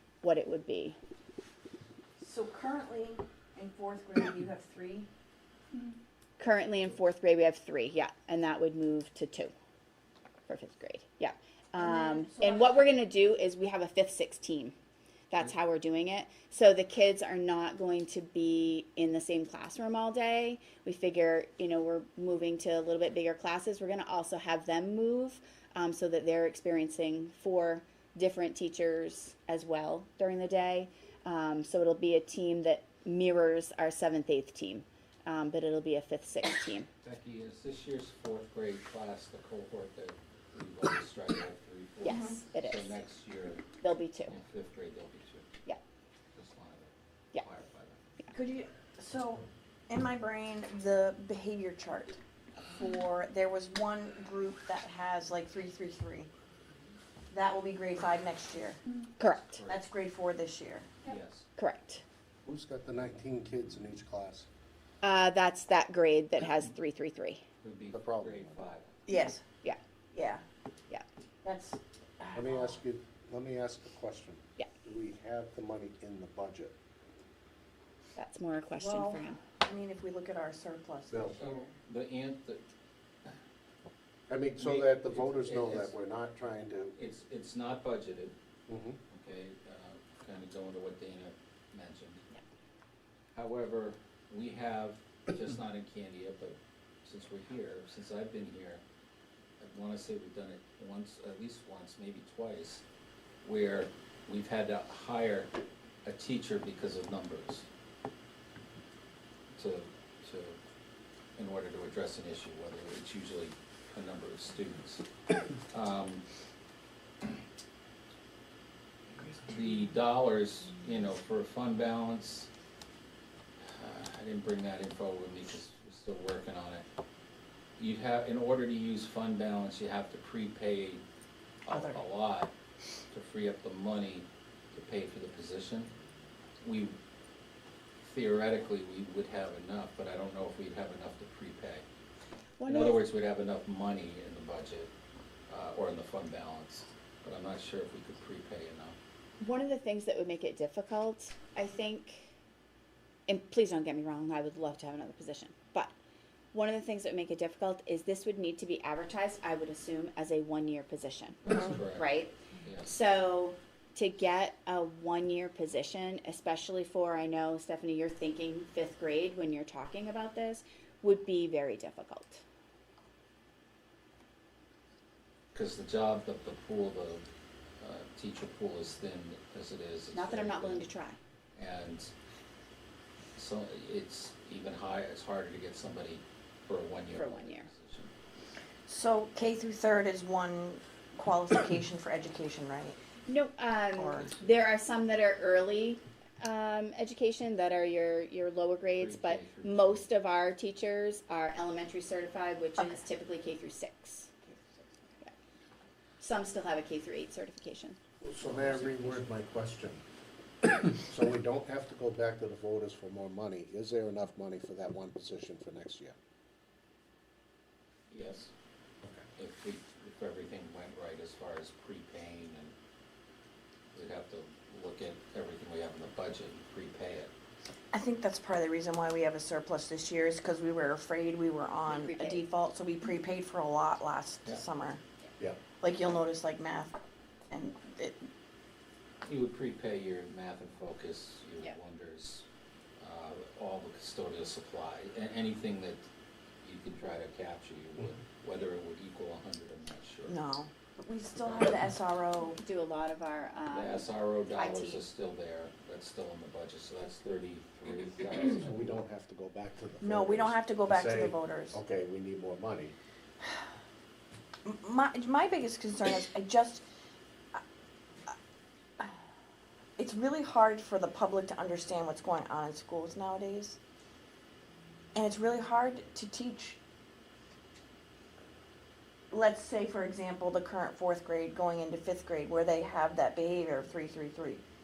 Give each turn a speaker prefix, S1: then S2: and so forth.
S1: what it would be.
S2: So currently, in fourth grade, you have three,
S1: Currently in fourth grade, we have three, yeah, and that would move to two for fifth grade, yeah. Um,
S2: And then- so
S1: and what we're gonna do is we have a fifth, sixth team. That's how we're doing it. So the kids are not going to be in the same classroom all day. We figure, you know, we're moving to a little bit bigger classes. We're gonna also have them move, um, so that they're experiencing four different teachers as well during the day. Um, so it'll be a team that mirrors our seventh, eighth team, um, but it'll be a fifth, sixth team.
S3: Becky, is this year's fourth grade class the cohort that we want to strive out three, four?
S1: Yes, it
S3: Uh-huh. So
S1: is.
S3: next year,
S1: There'll be two.
S3: in fifth grade, there'll be two?
S1: Yeah.
S3: Just wanted
S1: Yeah.
S3: to clarify that.
S2: could you, so, in my brain, the behavior chart for, there was one group that has like three, three, three. That will be grade five next year,
S1: Correct,
S2: that's grade four this year.
S3: Yes.
S1: correct.
S4: Who's got the nineteen kids in each class?
S1: Uh, that's that grade that has three, three, three.
S3: Would be
S4: The problem.
S3: grade five.
S2: Yes.
S1: Yeah.
S2: Yeah.
S1: Yeah.
S2: That's,
S4: Let me ask you, let me ask a question.
S1: Yeah.
S4: Do we have the money in the budget?
S1: That's more a question
S2: uh, Well-
S1: for him.
S2: I mean, if we look at our surplus
S4: Bill.
S2: this year.
S3: So the ant, the,
S4: I mean, so
S3: We-
S4: that the
S3: it-
S4: voters know
S3: it is-
S4: that we're not trying to,
S3: it's, it's not budgeted,
S4: Mhm.
S3: okay, uh, kind of going to what Dana mentioned. However, we have, just not in Candia, but since we're here, since I've been here, I wanna say we've done it once, at least once, maybe twice, where we've had to hire a teacher because of numbers to, to, in order to address an issue, whether it's usually a number of students. Um, the dollars, you know, for fund balance, uh, I didn't bring that info with me because we're still working on it. You have, in order to use fund balance, you have to prepay a
S2: Other.
S3: a lot to free up the money to pay for the position. We theoretically, we would have enough, but I don't know if we'd have enough to prepay. In
S1: One
S3: other
S1: of,
S3: words, we'd have enough money in the budget, uh, or in the fund balance, but I'm not sure if we could prepay enough.
S1: one of the things that would make it difficult, I think, and please don't get me wrong, I would love to have another position, but one of the things that would make it difficult is this would need to be advertised, I would assume, as a one-year position,
S3: That's correct.
S1: right?
S3: Yes.
S1: So to get a one-year position, especially for, I know, Stephanie, you're thinking fifth grade when you're talking about this, would be very difficult.
S3: Because the job, the, the pool, the, uh, teacher pool is thin as it is. It's
S1: Not that I'm
S3: very
S1: not willing to
S3: thin.
S1: try.
S3: And so it's even higher, it's harder to get somebody for a one-year.
S1: For one year.
S3: position.
S2: So K through third is one qualification for education, right?
S1: No, um,
S2: Or-
S1: there are some that are early um, education that are your your lower grades,
S3: Pre-K
S1: but
S3: through
S1: most of our teachers are elementary certified, which is typically K through six. Yeah. Some still have a K through eight certification.
S4: so may I reword my question? So we don't have to go back to the voters for more money, is there enough money for that one position for next year?
S3: Yes. If we, if everything went right as far as prepaying and we'd have to look at everything we have in the budget and prepay it.
S2: I think that's part of the reason why we have a surplus this year is because we were afraid we were on a
S1: prepaid.
S2: default, so we prepaid for a lot last
S3: Yeah.
S2: summer.
S4: Yeah.
S2: Like you'll notice like math and it,
S3: You would prepay your math and focus, your
S1: Yeah.
S3: wonders, uh, all the custodial supply, a- anything that you can try to capture, you would.
S4: Mm-hmm.
S3: Whether it would equal a hundred, I'm not sure.
S2: no. But we still have the SRO.
S1: Do a lot of our um,
S3: The SRO dollars
S1: IT.
S3: are still there, that's still in the budget, so that's thirty-three thousand.
S4: So we don't have to go back to the.
S2: No, we don't
S4: voters
S2: have to go
S4: and
S2: back to
S4: say,
S2: the voters.
S4: Okay, we need more money.
S2: M- My, my biggest concern is I just, it's really hard for the public to understand what's going on in schools nowadays. And it's really hard to teach, let's say, for example, the current fourth grade going into fifth grade where they have that behavior of three, three, three.